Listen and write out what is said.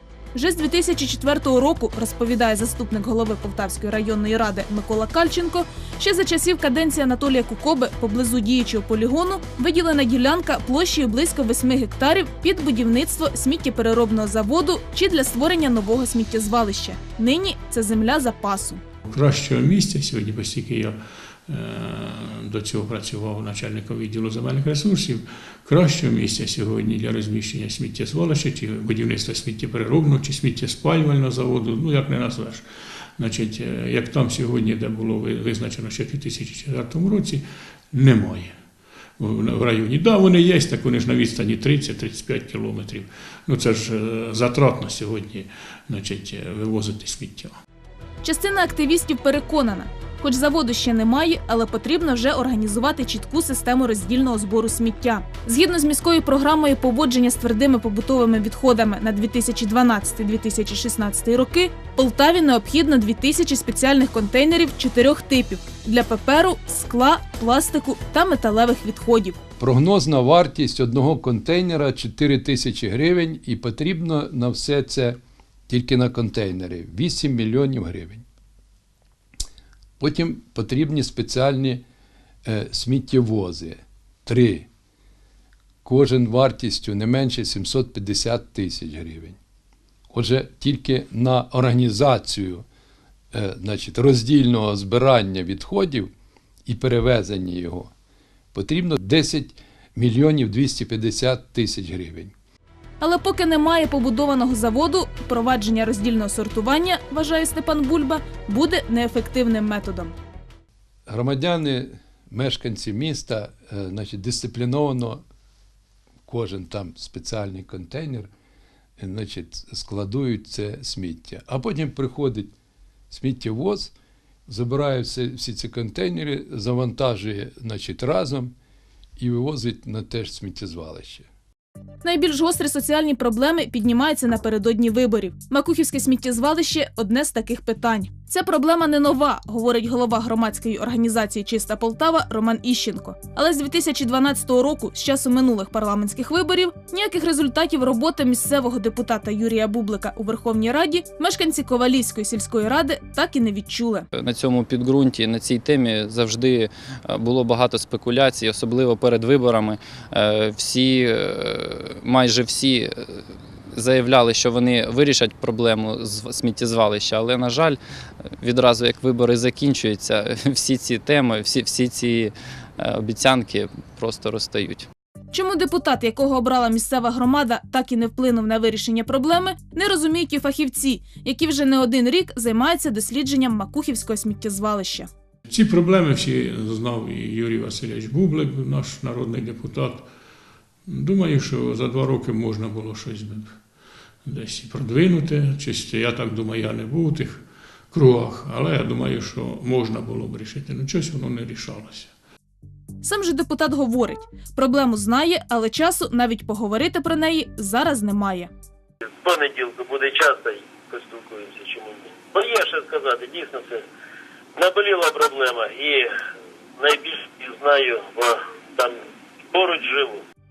Вже з 2004 року, розповідає заступник голови Полтавської районної ради Микола Кальченко, ще за часів каденції Анатолія Кукоби поблизу діючого полігону виділена ділянка площею близько 8 гектарів під будівництво сміттєпереробного заводу чи для створення нового сміттєзвалища. Нині це земля запасу. кращого місця сьогодні, оскільки я до цього працював начальником відділу земельних ресурсів, кращого місця сьогодні для розміщення сміттєзвалища, чи будівництва сміттєпереробного, чи сміттєспалювального заводу, ну як не назвеш. Значить, е, як там сьогодні, де було визначено ще в 2004 році, немає. В районі. Да, вони є, так вони ж на відстані 30-35 кілометрів. Ну це ж е, затратно сьогодні значить, е, вивозити сміття. Частина активістів переконана, хоч заводу ще немає, але потрібно вже організувати чітку систему роздільного збору сміття. Згідно з міською програмою поводження з твердими побутовими відходами на 2012-2016 роки, Полтаві необхідно 2000 спеціальних контейнерів чотирьох типів для паперу, скла, пластику та металевих відходів. Прогнозна вартість одного контейнера 4 тисячі гривень, і потрібно на все це тільки на контейнери 8 мільйонів гривень. Потім потрібні спеціальні е, сміттєвози 3. Кожен вартістю не менше 750 тисяч гривень. Отже, тільки на організацію е, значить, роздільного збирання відходів і перевезення його потрібно 10 мільйонів 250 тисяч гривень. Але поки немає побудованого заводу, впровадження роздільного сортування, вважає Степан Бульба, буде неефективним методом. Громадяни, мешканці міста, е, значить, дисципліновано кожен там спеціальний контейнер, значить, складують це сміття. А потім приходить сміттєвоз, забирає всі ці контейнери, завантажує значить, разом і вивозить на те ж сміттєзвалище. Найбільш гострі соціальні проблеми піднімаються напередодні виборів. Макухівське сміттєзвалище одне з таких питань. Ця проблема не нова, говорить голова громадської організації Чиста Полтава Роман Іщенко. Але з 2012 року, з часу минулих парламентських виборів, ніяких результатів роботи місцевого депутата Юрія Бублика у Верховній Раді мешканці Ковалівської сільської ради так і не відчули. На цьому підґрунті на цій темі завжди е, було багато спекуляцій, особливо перед виборами. Е, Всі, е, майже всі заявляли, що вони вирішать проблему з сміттєзвалища, але, на жаль, відразу як вибори закінчуються, всі ці теми, всі, всі ці е, обіцянки просто розстають. Чому депутат, якого обрала місцева громада, так і не вплинув на вирішення проблеми, не розуміють і фахівці, які вже не один рік займаються дослідженням Макухівського сміттєзвалища. Ці проблеми всі знав і Юрій Васильович Бублик, наш народний депутат. Думаю, що за два роки можна було щось десь і продвинути. Чисто, я так думаю, я не був у тих кругах, але я думаю, що можна було б рішити. Ну, щось воно не рішалося. Сам же депутат говорить, проблему знає, але часу навіть поговорити про неї зараз немає. З понеділку буде час, та й поспілкуємося, чому ні. Бо є що сказати, дійсно це наболіла проблема. І найбільше знаю, бо там поруч живу.